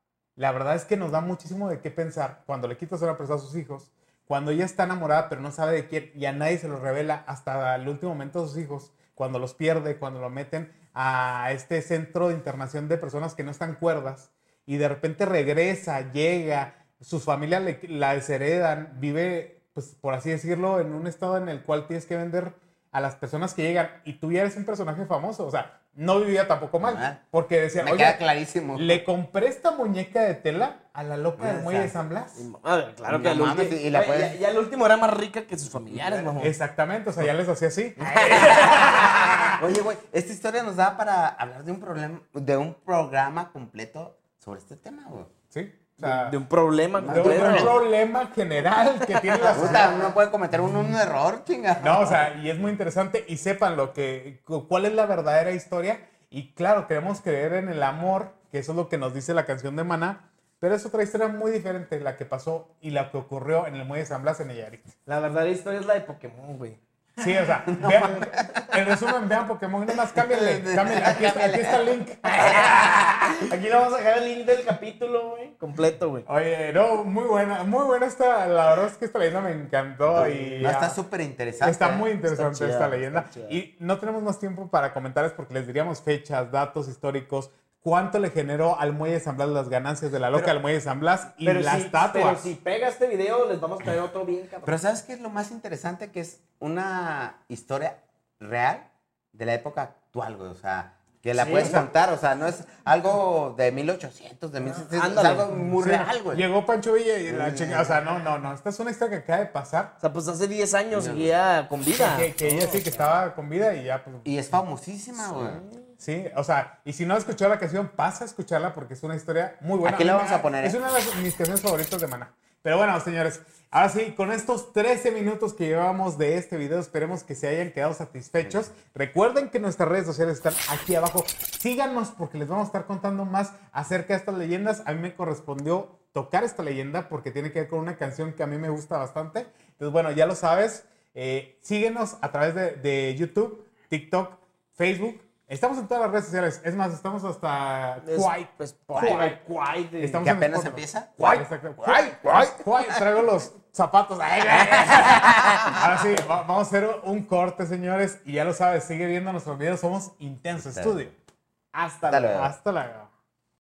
la verdad es que nos da muchísimo de qué pensar cuando le quitas una persona a sus hijos, cuando ella está enamorada pero no sabe de quién y a nadie se lo revela hasta el último momento a sus hijos, cuando los pierde, cuando lo meten a este centro de internación de personas que no están cuerdas y de repente regresa, llega, sus familias le- la desheredan, vive, pues por así decirlo, en un estado en el cual tienes que vender a las personas que llegan y tú ya eres un personaje famoso, o sea, no vivía tampoco mal, Ajá. porque decía, Me oye, queda clarísimo. le compré esta muñeca de tela a la loca del O muelle de San Blas. Y, madre, claro No que último. y la puedes- ya, ya el último era más rica que sus familiares, mamá. Exactamente, o sea, ya les hacía así. Oye, güey, esta historia nos da para hablar de un problema, de un programa completo sobre este tema, güey. ¿Sí? O sea, de un problema de un- problema general que tiene la sociedad. uno puede cometer un, un error, chinga. No, o sea, y es muy interesante y sepan lo que, cu- cuál es la verdadera historia. Y claro, queremos creer en el amor, que eso es lo que nos dice la canción de Maná, pero es otra historia muy diferente, la que pasó y la que ocurrió en el muelle de San Blas en Nayarit. La verdadera historia es la de Pokémon, güey. Sí, o sea, vean, en resumen, vean Pokémon, nada más cámbienle, cámbienle, aquí, está, aquí está el link. Aquí le vamos a dejar el link del capítulo, güey. Completo, güey. Oye, no, muy buena, muy buena esta, la verdad es que esta leyenda me encantó y... No, está súper interesante. Está muy Está interesante chida, esta leyenda. Y no tenemos más tiempo para comentarles porque les diríamos fechas, datos históricos, cuánto le generó al Muelle de San Blas las ganancias de la loca Pero- del Muelle de San Blas y Pero las si, pero si pega este video, les vamos a traer otro bien, cabrón. Pero ¿sabes qué es lo más interesante? Que es una historia real de la época actual, güey. O sea, que la Sí, puedes o sea- contar. O sea, no es algo de 1800, de 1600. ándale. Es algo muy Sí, real, güey. Llegó Pancho Villa y la chingada. O sea, no, no, no. Esta es una historia que acaba de pasar. O sea, pues hace 10 años seguía con vida. Que, que ella sí que estaba con vida y ya, pues. Y es famosísima, güey. Sí, o sea, y si no has escuchado la canción, pasa a escucharla porque es una historia muy buena. Aquí la vamos a poner, Es ¿eh? una de las- mis canciones favoritas de Maná. Pero bueno, señores, ahora sí, con estos 13 minutos que llevamos de este video, esperemos que se hayan quedado satisfechos. Recuerden que nuestras redes sociales están aquí abajo. Síganos porque les vamos a estar contando más acerca de estas leyendas. A mí me correspondió tocar esta leyenda porque tiene que ver con una canción que a mí me gusta bastante. Entonces, bueno, ya lo sabes. Eh, síguenos a través de, de YouTube, TikTok, Facebook. Estamos en todas las redes sociales. Es más, estamos hasta Quai. Pues, de- Estamos ¿Que en apenas Spotify. empieza? Guay, exacto. Guay, guay, guay. Traigo los zapatos. Ay, ay, ay. Ahora sí, va- vamos a hacer un corte, señores. Y ya lo sabes, sigue viendo nuestros videos. Somos Intenso Studio. Hasta Dale. luego. Hasta luego.